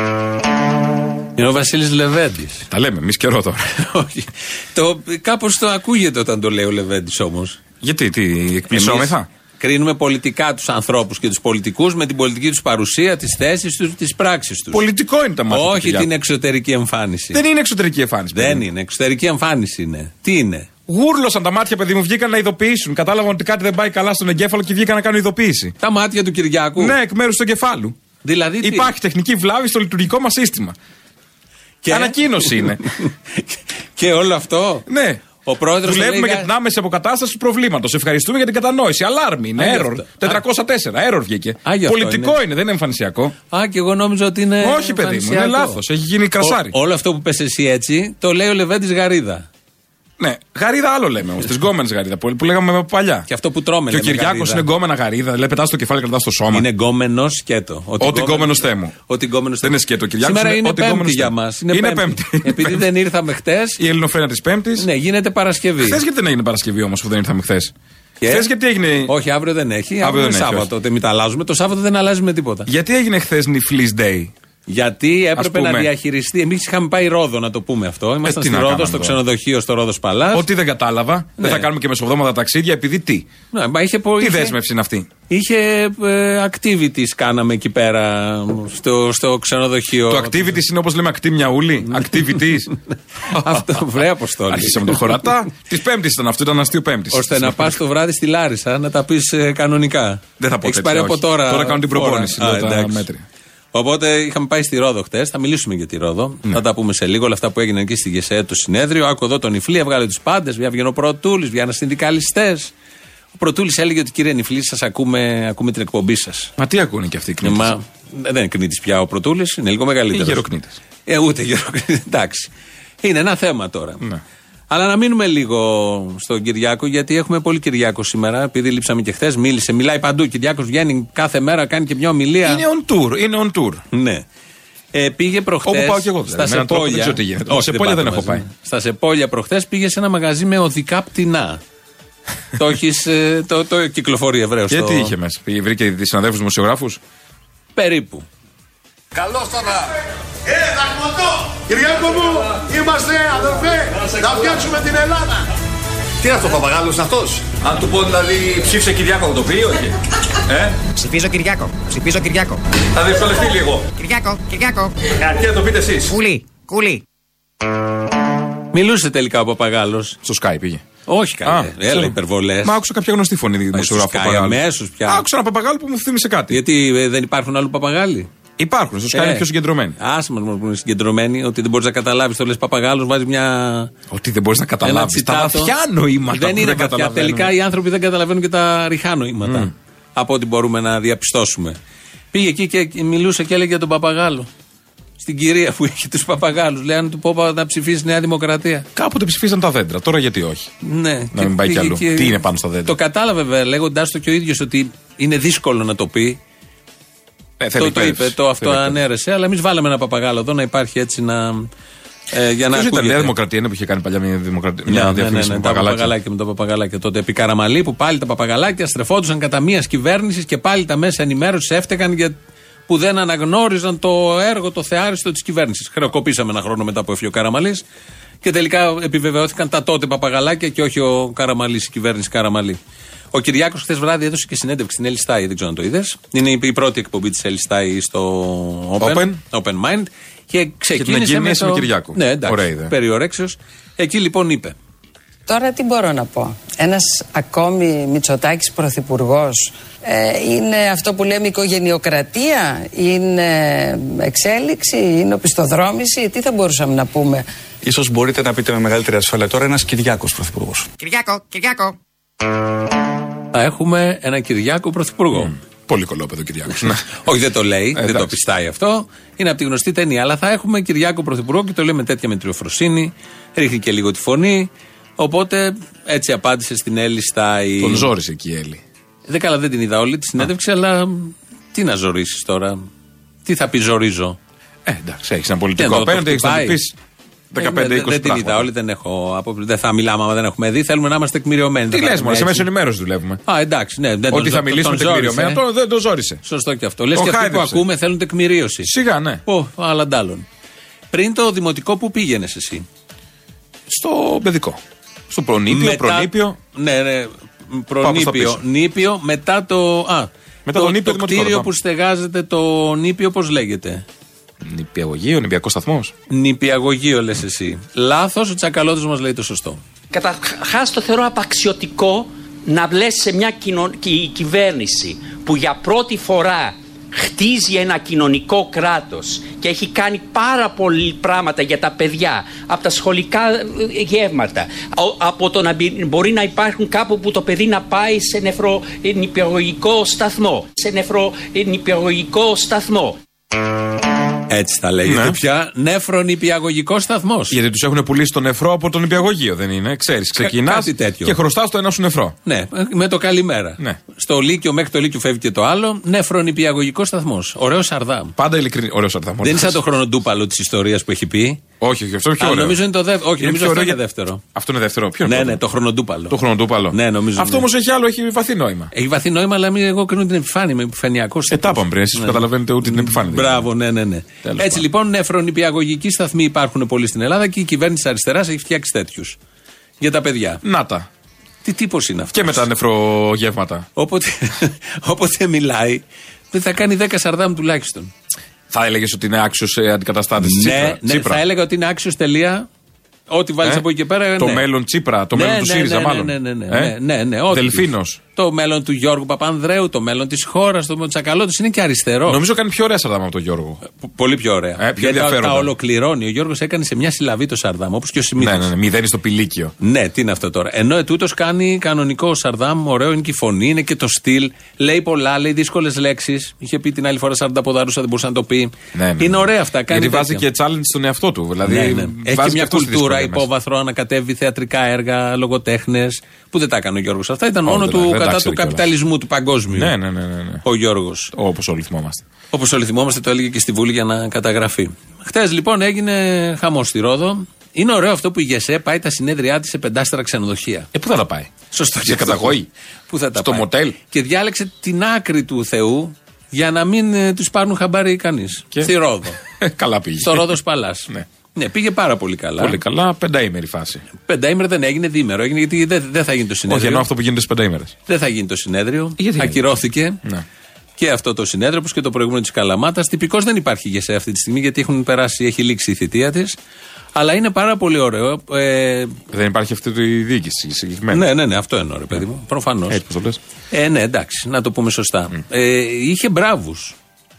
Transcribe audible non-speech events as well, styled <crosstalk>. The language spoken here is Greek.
Είναι ο Βασίλη Λεβέντη. Τα λέμε, εμεί καιρό τώρα. <laughs> Όχι. Το, κάπως το ακούγεται όταν το λέει ο Λεβέντη όμω. Γιατί, τι, εκπλησόμεθα. Κρίνουμε πολιτικά του ανθρώπου και του πολιτικού με την πολιτική του παρουσία, τι θέσει του, τι πράξει του. Πολιτικό είναι τα μάτια. Όχι την εξωτερική εμφάνιση. Δεν είναι εξωτερική εμφάνιση. Δεν είναι. Εξωτερική εμφάνιση είναι. Τι είναι. Γούρλωσαν τα μάτια, παιδί μου, βγήκαν να ειδοποιήσουν. Κατάλαβαν ότι κάτι δεν πάει καλά στον εγκέφαλο και βγήκαν να κάνουν ειδοποίηση. Τα μάτια του Κυριάκου. Ναι, εκ μέρου του εγκεφάλου. Δηλαδή, τι? Υπάρχει τεχνική βλάβη στο λειτουργικό μα σύστημα. Και- Ανακοίνωση <laughs> είναι. Και όλο αυτό. ναι. Ο πρόεδρο Δουλεύουμε για την άμεση αποκατάσταση του προβλήματο. Ευχαριστούμε για την κατανόηση. Αλάρμη είναι. Α, γι' Error. αυτό. 404. Error βγήκε. Α, γι' αυτό Πολιτικό είναι. είναι. δεν είναι εμφανισιακό. Α, και εγώ νόμιζα ότι είναι. Όχι, παιδί μου, είναι εμφανισιακό. λάθο. Έχει γίνει κρασάρι. Ο- όλο αυτό που πες εσύ έτσι, το λέει ο Λεβέντη Γαρίδα. Ναι, γαρίδα άλλο λέμε όμω. Τη γκόμενη γαρίδα που, που λέγαμε από παλιά. Και αυτό που τρώμε. Και ο λέμε, Κυριάκο Γαρίδα. είναι γκόμενα γαρίδα. Δηλαδή πετά το κεφάλι, κρατά το σώμα. Είναι γκόμενο σκέτο. Ό,τι γκόμενος θέ μου. Ό,τι γκόμενος θέ Δεν είναι μου. σκέτο, Κυριάκος, Σήμερα είναι είναι, ό,τι Πέμπτη γκόμενος για θέ μου. μα. Είναι Πέμπτη. Επειδή Πέμπτη. δεν ήρθαμε χτε, <laughs> Η ελληνοφρένα τη Πέμπτη. ναι, γίνεται Παρασκευή. Χθε γιατί δεν έγινε Παρασκευή όμω που δεν ήρθαμε χθε. Και- Χθε γιατί έγινε. Όχι, αύριο δεν έχει. Αύριο, Αύριο είναι δεν έχει, Σάββατο. Δεν μην τα αλλάζουμε. Το Σάββατο δεν αλλάζουμε τίποτα. Γιατί έγινε χθε νυφλή Day. Γιατί έπρεπε Ας να πούμε. Ε, διαχειριστεί. Εμεί είχαμε πάει Ρόδο, να το πούμε αυτό. Ήμασταν τι στη να Ρόδο, κάναμε στο εδώ. ξενοδοχείο, στο Ρόδο Παλά. Ό,τι δεν κατάλαβα. Ναι. Δεν θα κάνουμε και μεσοβδόματα ταξίδια επειδή τι. Ναι, μα είχε, Τι είχε, δέσμευση είναι αυτή. Είχε ε, activities κάναμε εκεί πέρα στο, στο ξενοδοχείο. Το activities είναι όπω λέμε ακτίμια ούλη. Ναι. <laughs> Activities. Αυτό βρέα αποστόλη. Αρχίσαμε το χωρατά. Τη Πέμπτη ήταν αυτό, ήταν αστείο Πέμπτη. Ώστε να πα το βράδυ στη Λάρισα να τα πει κανονικά. Δεν θα πω Έχεις τέτοια, πάρει όχι. από τώρα. Τώρα κάνουν την φόρα. προπόνηση, Α, λέω, τα εντάξει. μέτρια. Οπότε είχαμε πάει στη Ρόδο χτε. Θα μιλήσουμε για τη Ρόδο. Ναι. Θα τα πούμε σε λίγο όλα αυτά που έγιναν εκεί στη Γεσαία το συνέδριο. Άκου εδώ τον Ιφλή, έβγαλε του πάντε. Βγαίνει ο Πρωτούλη, βγαίνουν συνδικαλιστέ. Ο Πρωτούλη έλεγε ότι κύριε Νιφλή, σα ακούμε, ακούμε την εκπομπή σα. Μα τι ακούνε και αυτοί οι κλίνοι. Ε, Μα δεν είναι κνήτη πια ο Πρωτούλη, είναι λίγο Οι μεγαλύτερο. γεροκνίτες. Ε, ούτε γεροκνήτη. <laughs> Εντάξει. Είναι ένα θέμα τώρα. Ναι. Αλλά να μείνουμε λίγο στον Κυριάκο, γιατί έχουμε πολύ Κυριάκο σήμερα. Επειδή λείψαμε και χθε, μίλησε, μιλάει παντού. Κυριάκο βγαίνει κάθε μέρα, κάνει και μια ομιλία. Είναι on tour, είναι on tour. Ναι. Ε, πήγε προχθέ. Όπου πάω κι εγώ, δηλαδή. Στα Με έναν τρόπο δεν Σεπόλια. ξέρω τι γίνεται. Όχι, Σε Σεπόλια πάτε δεν έχω μαζί. πάει. Στα Σεπόλια προχθέ πήγε σε ένα μαγαζί με οδικά <laughs> πτηνά. το, έχεις, ε, το, το κυκλοφορεί ευρέω. Και τι είχε μέσα. Πήγε- Βρήκε τι συναδέλφου δημοσιογράφου. Περίπου. Καλώ τώρα. Ε, δαγματό! Κυριάκο μου, είμαστε αδερφέ. Να φτιάξουμε την Ελλάδα. Τι είναι αυτό ο παπαγάλο αυτό. Αν του πω δηλαδή ψήφισε Κυριάκο, θα το πει ή όχι. Ε, Ψηφίζω Κυριάκο. Ψηφίζω Κυριάκο. θα δυσκολευτεί λίγο. Κυριάκο, Κυριάκο. Τι θα το πείτε εσεί. Κούλι, κούλι. Μιλούσε τελικά ο Παπαγάλο. Στο Skype πήγε. Όχι Α, καλέ. Ε, Έλα ξέρω. υπερβολέ. Μα άκουσα κάποια γνωστή φωνή δημοσιογράφου. στο Sky Παπαγάλου. αμέσως πια. Άκουσα ένα παπαγάλο που μου θύμισε κάτι. Γιατί ε, δεν υπάρχουν άλλου παπαγάλοι. Υπάρχουν, στο Sky είναι πιο συγκεντρωμένοι. Άσε μας μόνο που είναι συγκεντρωμένοι, ότι δεν μπορεί να καταλάβει. Το λε Παπαγάλο, βάζει μια. Ότι δεν μπορεί να Ένα καταλάβει. Τα τσιτάτο. βαθιά νοήματα Δεν που είναι δεν βαθιά. καταλαβαίνουμε. Τελικά οι άνθρωποι δεν καταλαβαίνουν και τα ριχά νοήματα. Από ό,τι μπορούμε να διαπιστώσουμε. Πήγε εκεί και μιλούσε και έλεγε για τον Παπαγάλο. Στην κυρία που έχει του Παπαγάλου. Λέει αν του πω πα- να ψηφίσει Νέα Δημοκρατία. Κάποτε ψηφίζαν τα δέντρα, τώρα γιατί όχι. Ναι. Να μην πάει κι πήγε αλλού. Τι είναι πάνω στα δέντρα. Το κατάλαβε βέβαια λέγοντά το και ο ίδιο ότι είναι δύσκολο να το πει. Ε, Το, θέλει το είπε, εκπαίδευση. το αυτό Θέλει εκπαίδευση. ανέρεσε. Αλλά εμεί βάλαμε ένα παπαγάλο εδώ να υπάρχει έτσι να. Ε, για να Ποιος ήταν η Νέα ακούγεται. Δημοκρατία είναι που είχε κάνει παλιά μια, δημοκρατία, μια Ναι, ναι, ναι, διαφήμιση ναι, με τα παπαγαλάκια. παπαγαλάκια με τα παπαγαλάκια τότε. Επί Καραμαλή που πάλι τα παπαγαλάκια στρεφόντουσαν κατά μία κυβέρνηση και πάλι τα μέσα ενημέρωση έφταιγαν για που δεν αναγνώριζαν το έργο, το θεάριστο τη κυβέρνηση. Χρεοκοπήσαμε ένα χρόνο μετά που έφυγε ο Καραμαλή και τελικά επιβεβαιώθηκαν τα τότε παπαγαλάκια και όχι ο Καραμαλή, η κυβέρνηση Καραμαλή. Ο Κυριάκο χθε βράδυ έδωσε και συνέντευξη στην Ελιστάη, δεν ξέρω αν το είδε. Είναι η- η πρώτη εκπομπή τη Ελιστάη στο Open, Open. Open Mind. Και ξεκίνησε με εγκυμίαση το... με Κυριάκο. Ναι, εντάξει. Ωραία ιδέα. περί ορέξεως. Εκεί λοιπόν είπε. Τώρα τι μπορώ να πω. Ένας ακόμη Μητσοτάκης πρωθυπουργό. είναι αυτό που λέμε οικογενειοκρατία, είναι εξέλιξη, είναι οπισθοδρόμηση. Τι θα μπορούσαμε να πούμε. Ίσως μπορείτε να πείτε με μεγαλύτερη ασφάλεια τώρα ένα Κυριάκο πρωθυπουργό. Κυριάκο, Κυριάκο. Θα έχουμε ένα Κυριάκο πρωθυπουργό. Πολύ κολόπεδο Κυριάκο. <laughs> Όχι, δεν το λέει, δεν εντάξει. το πιστάει αυτό. Είναι από τη γνωστή ταινία. Αλλά θα έχουμε Κυριάκο πρωθυπουργό και το λέει με τέτοια μετριοφροσύνη. Ρίχνει και λίγο τη φωνή. Οπότε έτσι απάντησε στην Έλλη στα. η- Τον ζόρισε εκεί η Έλλη. Δεν καλά, δεν την είδα όλη τη συνέντευξη, αλλά μ, τι να ζωρίσει τώρα. Τι θα πει, Ζορίζω. Ε, εντάξει, έχει ένα Τι να πολιτικό Ναι, το- το απέναντι, έχει να του χτυπάει. πει. Ε, δεν- 15-20 Δεν την είδα, πράγματα. όλη δεν έχω. άποψη. Δεν θα μιλάμε άμα δεν έχουμε δει. Θέλουμε να είμαστε τεκμηριωμένοι. Τι δεν θα λε, λέμε Μωρέ, σε έτσι. μέσο ενημέρωση δουλεύουμε. Α, εντάξει, ναι. δεν Ότι τον- θα τον- μιλήσουμε τον τεκμηριωμένα, ζόρισε. το, δεν το ζόρισε. Σωστό και αυτό. Λε Ο και αυτοί που χάιδεψε. ακούμε θέλουν τεκμηρίωση. Σιγά, ναι. Πω, άλλα ντάλλον. Πριν το δημοτικό, πού πήγαινε εσύ. Στο παιδικό. Στο προνήπιο, προνήπιο. Ναι, ναι. στα Προνήπιο. πίσω. Νήπιο, μετά το. Α, Μετά το νήπιο δημοτικό, λοιπόν. κτίριο θα που πάμε. στεγάζεται το νήπιο, πώ λέγεται. Νηπιαγωγείο, νηπιακό σταθμό. Νηπιαγωγείο, λε εσύ. Λάθο, ο τσακαλώτο μα λέει το σωστό. Καταρχά το θεωρώ απαξιωτικό να λες σε μια κοινο... κυ- κυβέρνηση που για πρώτη φορά χτίζει ένα κοινωνικό κράτος και έχει κάνει πάρα πολλή πράγματα για τα παιδιά από τα σχολικά ε, γεύματα ο- από το να μπει- μπορεί να υπάρχουν κάπου που το παιδί να πάει σε νευρονηπιαγωγικό σταθμό σε νευρονηπιαγωγικό σταθμό Έτσι θα λέγεται Ναι. πια. Νεφρονηπιαγωγικό σταθμό. Γιατί του έχουν πουλήσει το νεφρό από το νηπιαγωγείο, δεν είναι. Ξέρει, ξεκινά κάτι τέτοιο. και χρωστά το ένα σου νεφρό. Ναι, με το καλημέρα. Ναι. Στο Λύκειο, μέχρι το Λύκειο φεύγει και το άλλο. Ναι, Νεφρονηπιαγωγικό σταθμό. Ωραίο Σαρδάμ. Πάντα ειλικρινή. Ωραίο αρθαμό. Δεν είναι σαν το χρονοτούπαλο τη ιστορία που έχει πει. <laughs> Όχι, όχι, αυτό είναι πιο Α, ωραίο. νομίζω είναι το δεύτερο. Όχι, Είναι πιο νομίζω αυτό ωραίο είναι για- δεύτερο. Αυτό είναι δεύτερο. Ποιο είναι Ναι, πρώτο? ναι, το χρονοτούπαλο. Το χρονοτούπαλο. Ναι, νομίζω. Αυτό ναι. όμω έχει άλλο, έχει βαθύ νόημα. Έχει βαθύ νόημα, αλλά μην εγώ κρίνω την επιφάνεια. Είμαι επιφανειακό. Ε, τα είπαμε πριν, εσείς που καταλαβαίνετε ούτε την επιφάνεια. Ναι. Μπράβο, ναι, ναι. ναι. Τέλος Έτσι πάντων. λοιπόν, νεφρονηπιαγωγικοί σταθμοί υπάρχουν πολλοί στην Ελλάδα και η κυβέρνηση αριστερά έχει φτιάξει τέτοιου. Για τα παιδιά. Να τα. Τι τύπο είναι αυτό. Και με τα νεφρογεύματα. Όποτε, <laughs> όποτε μιλάει, δεν θα κάνει 10 σαρδάμ τουλάχιστον. Θα έλεγε ότι είναι άξιο ε, αντικαταστάτη ναι, ναι, θα έλεγα ότι είναι άξιο τελεία. Ό,τι βάλει Ε, από εκεί και πέρα. το ναι. μέλλον Τσίπρα, το μέλλον του ΣΥΡΙΖΑ, ναι, μάλλον. Ναι, ναι, ναι. Ε? ναι, ναι, ναι, ό,τι. Δελφίνος. Το μέλλον του Γιώργου Παπανδρέου, το μέλλον τη χώρα, το μέλλον τη είναι και αριστερό. Νομίζω κάνει πιο ωραία σαρδάμα από τον Γιώργο. Πο- Πολύ πιο ωραία. Ε, πιο Γιατί τα, τα ενδιαφέροντα. ολοκληρώνει. Ο Γιώργο έκανε σε μια συλλαβή το Σαρδάμ, όπω και ο Σιμίτη. Ναι, ναι, ναι, μηδέν στο πηλίκιο. Ναι, τι είναι αυτό τώρα. Ενώ ετούτο κάνει κανονικό Σαρδάμ, ωραίο είναι και η φωνή, είναι και το στυλ. Λέει πολλά, λέει δύσκολε λέξει. Είχε πει την άλλη φορά 40 ποδάρουσα, δεν μπορούσε να το πει. Ναι, ναι, Είναι ναι. ωραία αυτά. Κάνει Γιατί βάζει τέτοια. και challenge στον εαυτό του. Δηλαδή Ναι, ναι. Έχει και βάζει μια αυτός στη κουλτούρα δυσκολία μέσα. υπόβαθρο, ανακατεύει θεατρικά έργα, λογοτέχνε. Που δεν τα έκανε ο Γιώργο. Αυτά ήταν Όλα μόνο τα- του δεν τα κατά του ήξερε κιόλας. καπιταλισμού, του παγκόσμιου. Ναι, ναι, ναι. ναι, ναι. Ο Γιώργο. Όπω όλοι θυμόμαστε. Όπω όλοι θυμόμαστε, το έλεγε και στη Βουλή για να καταγραφεί. Χθε λοιπόν έγινε χαμό στη Ρόδο. Είναι ωραίο αυτό που η ΓΕΣΕ πάει τα συνέδριά τη σε πεντάστερα ξενοδοχεία. Ε, πού θα τα πάει. Σωστό. Για καταγωγή. Πού θα τα Στο πάει. μοτέλ. Και διάλεξε την άκρη του Θεού για να μην του πάρουν χαμπάρι κανεί. Και? Στη <laughs> Ρόδο. Ε, καλά πήγε. στο Ρόδο Παλά. Ναι. πήγε πάρα πολύ καλά. Πολύ καλά, πενταήμερη φάση. Ναι, Πενταήμερο δεν έγινε, διήμερο έγινε γιατί δεν δεν θα γίνει το Όχι, συνέδριο. ενώ αυτό που γίνεται στι πενταήμερε. Δεν θα γίνει το συνέδριο. γιατί γίνεται. Ακυρώθηκε. Ναι. Και αυτό το συνέδριο, όπω και το προηγούμενο τη Καλαμάτα. Τυπικώ δεν υπάρχει για σε αυτή τη στιγμή γιατί έχουν περάσει, έχει λήξει η θητεία τη. Αλλά είναι πάρα πολύ ωραίο. Ε, Δεν υπάρχει αυτή η διοίκηση συγκεκριμένα. ναι, ναι, ναι, αυτό εννοώ, ρε παιδί μου. Προφανώ. Έτσι, πώ το λες. Ε, ναι, εντάξει, να το πούμε σωστά. Ε, είχε μπράβου.